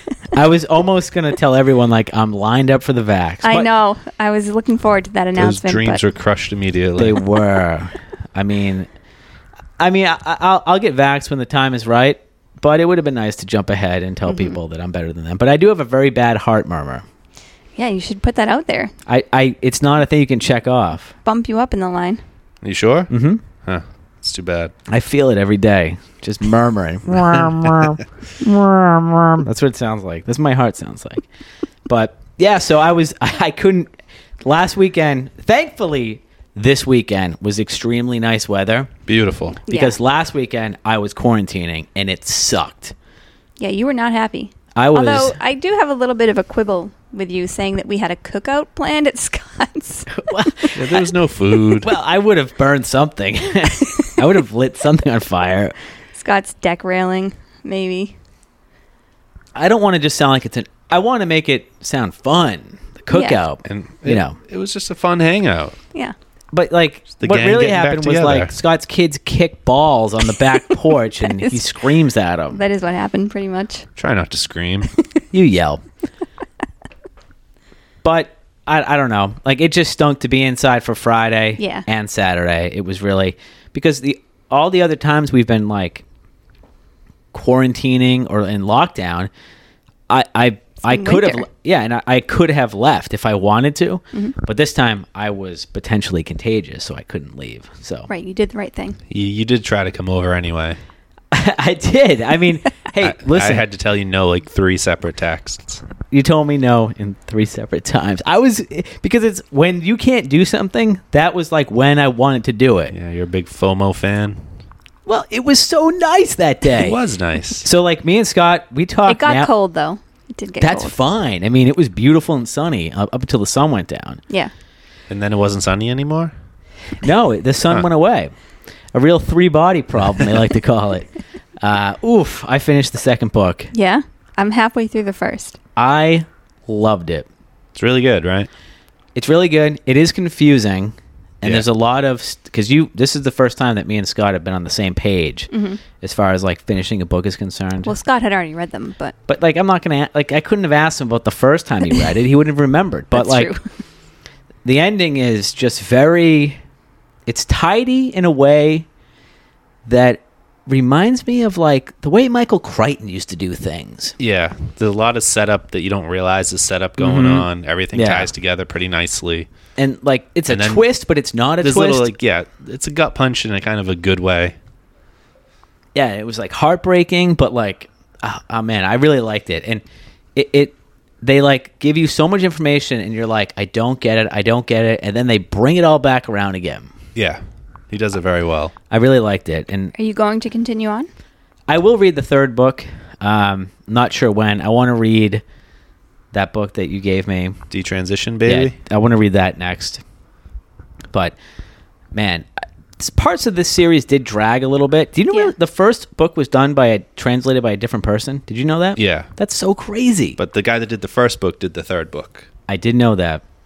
I was almost gonna tell everyone like I'm lined up for the vax. I but know. I was looking forward to that Those announcement. dreams but were crushed immediately. They were. I mean, I mean, I, I'll, I'll get vaxxed when the time is right. But it would have been nice to jump ahead and Mm-hmm. tell people that I'm better than them. But I do have a very bad heart murmur. yeah, you should put that out there. I, I it's not a thing you can check off. Bump you up in the line. you sure? hmm Huh. It's too bad. I feel it every day, just murmuring. That's what it sounds like. That's what my heart sounds like. But yeah, so I was, I couldn't. Last weekend, thankfully, this weekend was extremely nice weather Beautiful. because yeah. last weekend I was quarantining and it sucked. yeah, you were not happy. I was. Although I do have a little bit of a quibble with you saying that we had a cookout planned at Scott's. well, Yeah, there was no food. well, I would have burned something. I would have lit something on fire. Scott's deck railing, maybe. I don't want to just sound like it's an. I want to make it sound fun. The Yeah. cookout. and you it- know. it was just a fun hangout. Yeah. But like, the what gang really getting back happened was together. like Scott's kids kick balls on the back porch, and That he is- screams at them. That is what happened pretty much. Try not to scream. You yell. but I, I don't know. Like it just stunk to be inside for Friday Yeah. and Saturday. It was really because the all the other times we've been like quarantining or in lockdown, I I I been could have winter. Mm-hmm. yeah, and I, I could have left if I wanted to. But this time I was potentially contagious, so I couldn't leave. So Right, you did the right thing. you, you did try to come over anyway. I did. I mean, hey, I, listen. I had to tell you no like three separate texts. you told me no in three separate times. I was because it's when you can't do something. That was like when I wanted to do it. Yeah, you're a big FOMO fan. Well, it was so nice that day. It was nice. So like me and Scott, we talked. It got now- cold though. It did get That's cold. fine. I mean, it was beautiful and sunny up, up until the sun went down. Yeah. And then it wasn't sunny anymore. No, the sun Huh. went away. A real three body problem, they like to call it. Uh, oof! I finished the second book. Yeah. I'm halfway through the first. I loved it. It's really good, right? it's really good. It is confusing, and Yeah. there's a lot of because you. This is the first time that me and Scott have been on the same page as far as like finishing a book is concerned. Mm-hmm. Well, Scott had already read them, but but like, I'm not gonna a- like I couldn't have asked him about the first time he read it. He wouldn't have remembered. But that's like, true. the ending is just very. It's tidy in a way that reminds me of like the way Michael Crichton used to do things. Yeah, there's a lot of setup that you don't realize is setup going Mhm. on. Everything Yeah. ties together pretty nicely. And like it's a And then twist, but it's not a there's twist. little like yeah, it's a gut punch in a kind of a good way. yeah, it was like heartbreaking, but like, ah ah, man, I really liked it. And it, it, they like give you so much information, and you're like, I don't get it, I don't get it, and then they bring it all back around again. Yeah, he does it very well. I really liked it, and Are you going to continue on? I will read the third book. Um, not sure when. I want to read that book that you gave me. Detransition, baby. Yeah, I want to read that next. But man, s- parts of this series did drag a little bit. Do you know Yeah. what- the first book was done by a translated by a different person? Did you know that? Yeah. That's so crazy. But But the guy that did the first book did the third book. I did know that.